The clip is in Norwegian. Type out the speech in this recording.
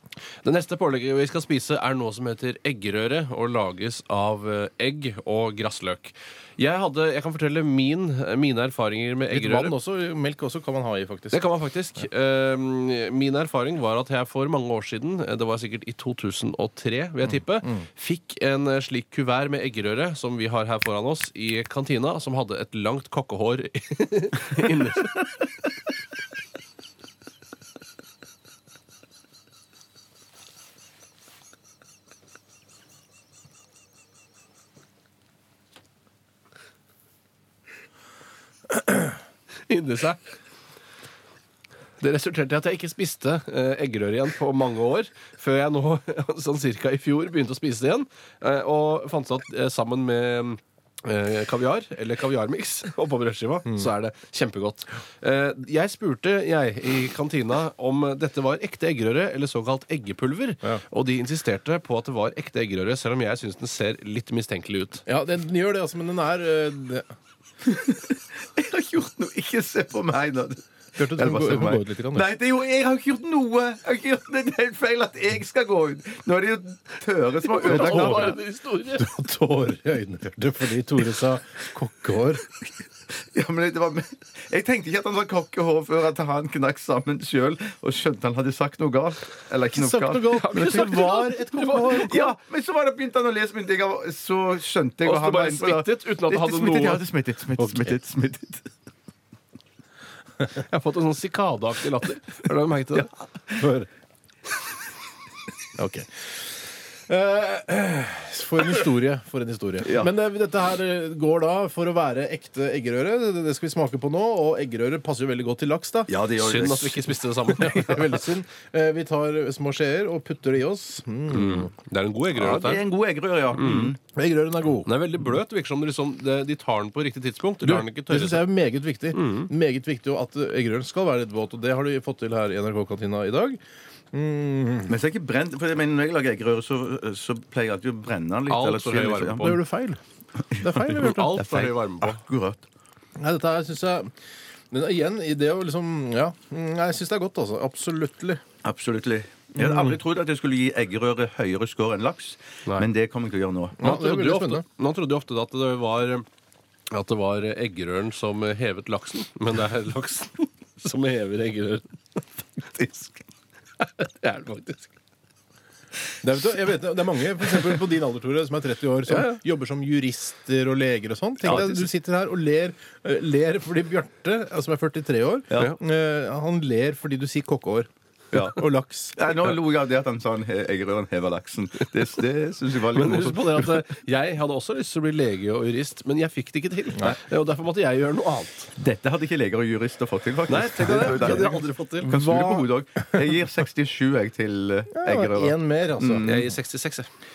Det neste pålegget vi skal spise, er noe som heter eggerøre, og lages av eh, egg og grassløk. Jeg, hadde, jeg kan fortelle min, mine erfaringer med Litt eggerøre. vann også. Melk også kan man ha i, faktisk. Det kan man faktisk. Eh, Min erfaring var at jeg for mange år siden, eh, det var sikkert i 2003, vil jeg tippe, fikk en eh, slik kuvert med eggerøre som vi har her foran oss, i kantina, som hadde et langt kokkehår inni Inni seg. Det resulterte i at jeg ikke spiste eh, eggerøre igjen på mange år, før jeg nå, sånn cirka i fjor, begynte å spise det igjen. Eh, og fant ut at eh, sammen med eh, kaviar, eller kaviarmiks, oppå brødskiva, Mm. så er det kjempegodt. Eh, jeg spurte, jeg, i kantina om dette var ekte eggerøre eller såkalt eggepulver, Ja. og de insisterte på at det var ekte eggerøre, selv om jeg syns den ser litt mistenkelig ut. Ja, den gjør det, altså, men den er eh, det- Jeg har ikke gjort noe. Ikke se på meg nå. Bjarte, du Eller må bare gå- se du på må meg. gå ut litt. Grann, du. Nei, det er jo, jeg har ikke gjort noe! Jeg har ikke gjort, det er helt feil at jeg skal gå ut. Nå er det jo Tøre som har ødelagt Tore. alt. Du har tårer i øynene Bjarte, fordi Tore sa kokkehår. Ja, men det var, jeg tenkte ikke at han var kokkehår før at han knakk sammen sjøl og skjønte han hadde sagt noe galt. Eller ikke noe Sagt noe galt. galt. men, Det var et kokkehår. ja, men så var det begynte han å lese myndighet, og så skjønte jeg Og så han bare var inne på det. smittet uten at det Litt hadde smittet, noe- Ja, det smittet, smittet, smittet, smittet. Jeg har fått en sånn sikadeaktig latter. Har du merket det? Hør. OK. Eh, For en historie. For en historie. Ja. Men eh, dette her eh, går da for å være ekte eggerøre. Det- Det skal vi smake på nå. Og eggerøre passer jo veldig godt til laks, da. Ja, det gjør Synd at vi ikke spiste det sammen. Det er veldig synd. Eh, Vi tar små skjeer og putter det i oss. Mm. Det er en god eggerøre. Ja, dette det her. er en god eggerøre, ja. Mm. Eggerøren er god. Den er veldig bløt. Virker som de, liksom, de, de tar den på riktig tidspunkt. Du, lar den ikke det Mm. tørre syns jeg er meget viktig. Meget viktig og At eh, eggerøren skal være litt våt. Og det har du fått til her i NRK-kantina i dag. Men så er jeg ikke brent, for jeg mener, når jeg lager eggerøre, så, så pleier jeg alltid å brenne den litt. Alt eller for skylle høy litt, ja. varme på. Da gjør du feil. Det er feil. Ah, seg. Bjarte. Alt for høy varme på. Akkurat. Nei, dette her syns jeg Men igjen, i det å liksom Ja, mm, jeg syns det er godt, altså. Absoluttlig. Absolutt. Jeg hadde aldri trodd at jeg skulle gi eggerøre høyere skår enn laks, Nei. men det kommer jeg til å gjøre nå. Ja, Nå det er trodde, veldig jo ofte, spennende. nå trodde jeg ofte at det var at det var eggerøren som hevet laksen, men det er laksen som hever eggerøren. Faktisk. Det er det faktisk. Det er, vet du, jeg vet, det er mange for eksempel på din alder, Tore, som er 30 år, som jobber som jurister og leger og sånn. Tenk deg, Du sitter her og ler, eh, ler fordi Bjarte, eh, som er 43 år, eh, han ler fordi du sier kokkeår. Og laks. Nei, nå lo jeg av det at han sa han he- eggerøren hever laksen. Det, det syns jeg var litt Men husk morsomt. på det at eh, jeg hadde også lyst til å bli lege og jurist, men jeg fikk det ikke til. Eh, Og derfor måtte jeg gjøre noe annet. Dette hadde ikke leger og jurister fått til, faktisk. Nei, tenk deg det. Det hadde jeg aldri fått til. Kan snu det på Hva- hodet òg. Jeg gir 67 jeg til eh, eggerøre. Én mer, altså. Mm. Jeg gir 66, jeg.